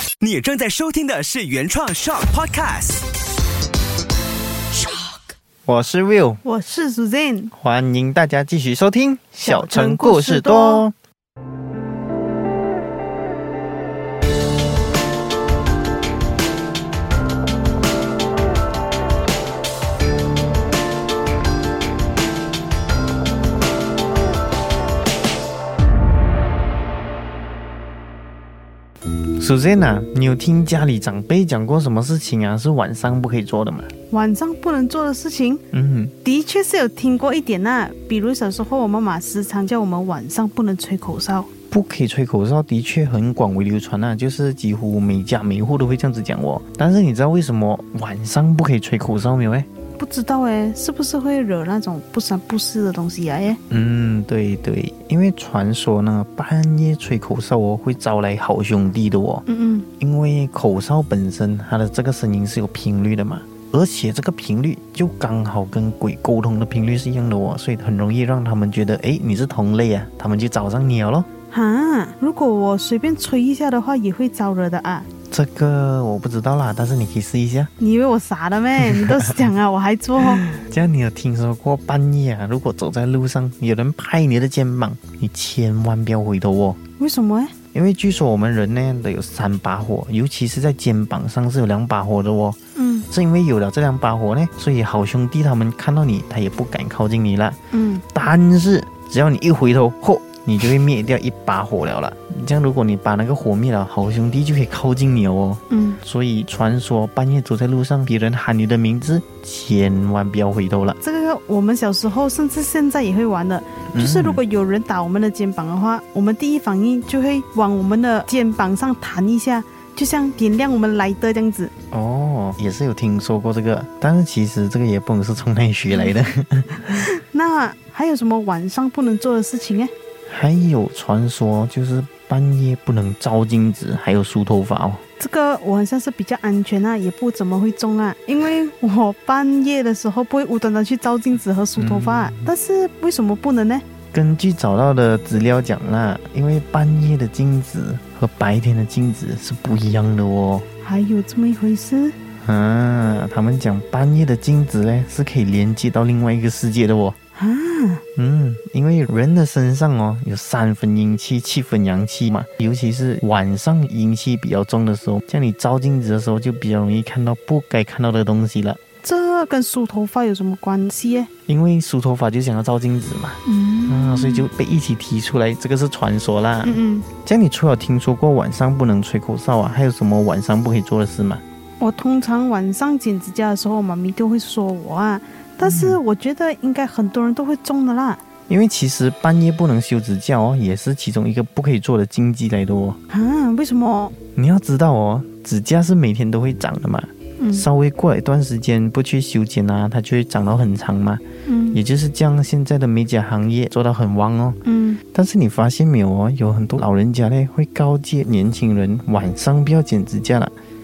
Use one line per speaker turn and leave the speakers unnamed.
你正在收听的是原创 Shock Podcast。
我是 Will，
我是 Suzanne，
欢迎大家继续收听《
小城故事多》。
Susanna，你有听家里长辈讲过什么事情啊？是晚上不可以做的吗？
晚上不能做的事情，
嗯，
的确是有听过一点呐、比如小时候，我妈妈时常叫我们晚上不能吹口哨。
不可以吹口哨，的确很广为流传啊，就是几乎每家每户都会这样子讲哦。但是你知道为什么晚上不可以吹口哨没有？哎，
不知道哎，是不是会惹那种不三不四的东西来哎？
嗯，对对，因为传说呢，半夜吹口哨哦，会招来好兄弟的哦。
嗯
因为口哨本身它的这个声音是有频率的嘛，而且这个频率就刚好跟鬼沟通的频率是一样的哦，所以很容易让他们觉得，诶，你是同类啊，他们就找上你了咯。
嗯，哈，如果我随便吹一下的话，也会招惹的啊。
这个我不知道啦，但是你可以试一下。
你以为我傻的咩？你都想啊，我还 做。
这样你有听说过半夜啊，如果走在路上有人拍你的肩膀，你千万不要回头哦。
为什么哎？
因为据说我们人呢都有三把火，尤其是在肩膀上是有两把火的哦。
嗯
正因为有了这两把火呢，所以好兄弟他们看到你，他也不敢靠近你了。
嗯，
但是只要你一回头，嚯，你就会灭掉一把火了啦。这样如果你把那个火灭了，好兄弟就可以靠近你了哦。
嗯，
所以传说半夜走在路上，别人喊你的名字，千万不要回头了。
这个我们小时候甚至现在也会玩的，就是如果有人打我们的肩膀的话，我们第一反应就会往我们的肩膀上弹一下，就像点亮我们来的这样子。
哦，也是有听说过这个，但是其实这个也不能是从哪里学来的。
那还有什么晚上不能做的事情哎？
还有传说就是半夜不能照镜子，还有梳头发哦。
这个我好像是比较安全啊，也不怎么会中啊，因为我半夜的时候不会无端端去照镜子和梳头发、啊。但是为什么不能呢？
根据找到的资料讲啦，因为半夜的镜子和白天的镜子是不一样的哦。
还有这么一回事？
啊，他们讲半夜的镜子呢是可以连接到另外一个世界的哦。
啊，
嗯，因为人的身上哦有三分阴气，七分阳气嘛，尤其是晚上阴气比较重的时候，像你照镜子的时候就比较容易看到不该看到的东西了。
这跟梳头发有什么关系哎？
因为梳头发就想要照镜子嘛，
嗯
啊，所以就被一起提出来，这个是传说啦。
嗯嗯。
这样你除了听说过晚上不能吹口哨啊，还有什么晚上不可以做的事吗？
我通常晚上剪指甲的时候，妈咪都会说我啊，但是我觉得应该很多人都会中的啦。
因为其实半夜不能修指甲哦，也是其中一个不可以做的禁忌来的哦。
啊，为什么？
你要知道哦，指甲是每天都会长的嘛，
嗯
稍微过了一段时间不去修剪啊，它就会长到很长嘛。
嗯
也就是这样，现在的美甲行业做到很旺哦。
嗯，
但是你发现没有哦，有很多老人家呢会告诫年轻人晚上不要剪指甲了，